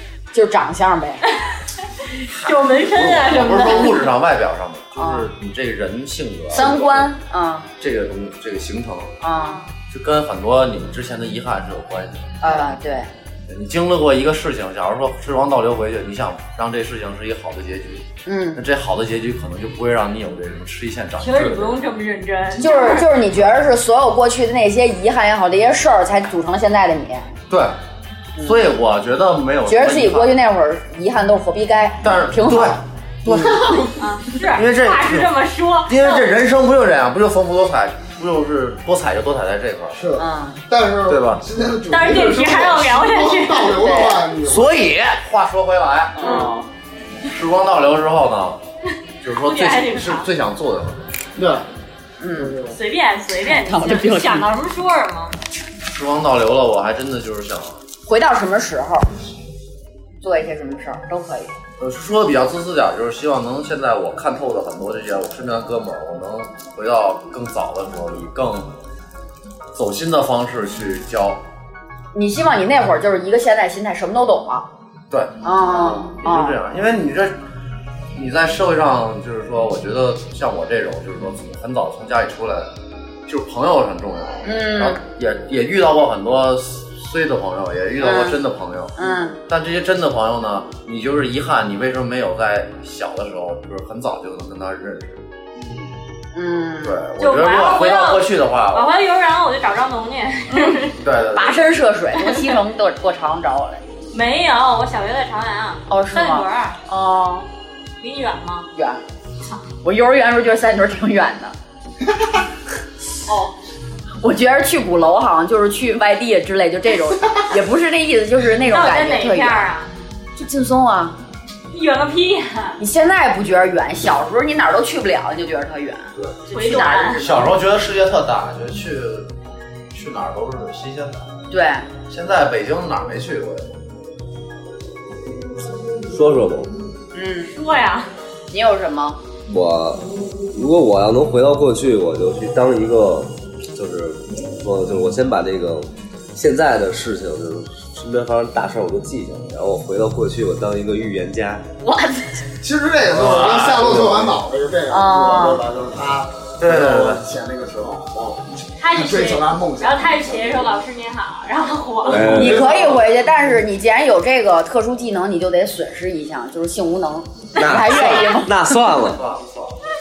就是长相呗。有纹身啊什我不么是说的。物质上、外表上面，啊就是你这个人性格、三观，嗯这个东这个形成，嗯就跟很多你们之前的遗憾是有关系的。呃，对，你经历过一个事情，假如说时光倒流回去，你想让这事情是一个好的结局，嗯，那这好的结局可能就不会让你有这种吃一堑长一其智的实这你不种。用这么认真，就是就是你觉得是所有过去的那些遗憾也好，这些事儿才组成了现在的你，嗯对，所以我觉得没有觉得什么自己遗憾过去，那会儿遗憾都是活逼该，但是挺好对。对，是因为这话是这么说，因为这人生不就这样，不就丰富多彩，不就是多彩就多彩在这块儿。是，嗯，但是对吧今天的主题但是这题还要聊下去时光倒流的话，你所以话说回来，嗯啊，时光倒流之后 呢，就是说最还得是查最想做的，对，嗯随便随 便，你想想到什么说什么。时光倒流了，我还真的就是想，回到什么时候，做一些什么事儿都可以。呃，说的比较自私点儿，就是希望能现在我看透的很多这些我身边的哥们儿，我能回到更早的时候，以更走心的方式去教。你希望你那会儿就是一个现在心态，什么都懂了。对，嗯啊也就啊这，样，因为你这你在社会上，就是说，我觉得像我这种，就是说从很早从家里出来的，就是朋友很重要。嗯然后也也遇到过很多衰的朋友，也遇到过真的朋友。嗯但这些真的朋友呢，你就是遗憾，你为什么没有在小的时候，就是很早就能跟他认识？嗯，对，我就觉得如完了果回回到到过去的我话，回悠然后我就找张 农去，对对跋山涉 水，从西城过过长找我来。没有，我小学在长安，哦，是三里屯吗？儿，哦，离你远吗？远。我幼儿园的时候觉得三里屯挺远的。哦，我觉得去鼓楼好像就是去外地之类，就这 种，也不是那意思，就是那种那我在感哪觉一特片远。儿啊？就劲松啊，远个屁！你现在不觉得远，小时候你哪儿都去不了，你就觉得特远。回去哪儿转都对，小时候觉得世界特大，觉得去去哪儿都是新鲜的。对，现在北京哪儿没去过呀？说说吧，嗯，说呀，你有什么？ 我如果我要能回到过去，我就去当一个，就是怎么说呢，就是我先把这个现在的事情，就是身边发生大事儿我都记下来，然后我回到过去，我当一个预言家。我其实这也是我跟夏洛特烦恼的，就这个，啊对吧？就是他，对对对我以前那个时候，我他去追求学，他梦想，然后他去学一首《老师您好》，然后火了。哎你可以回去，但是你既然有这个特殊技能，你就得损失一项，就是性无能。 你还愿意吗？那算了，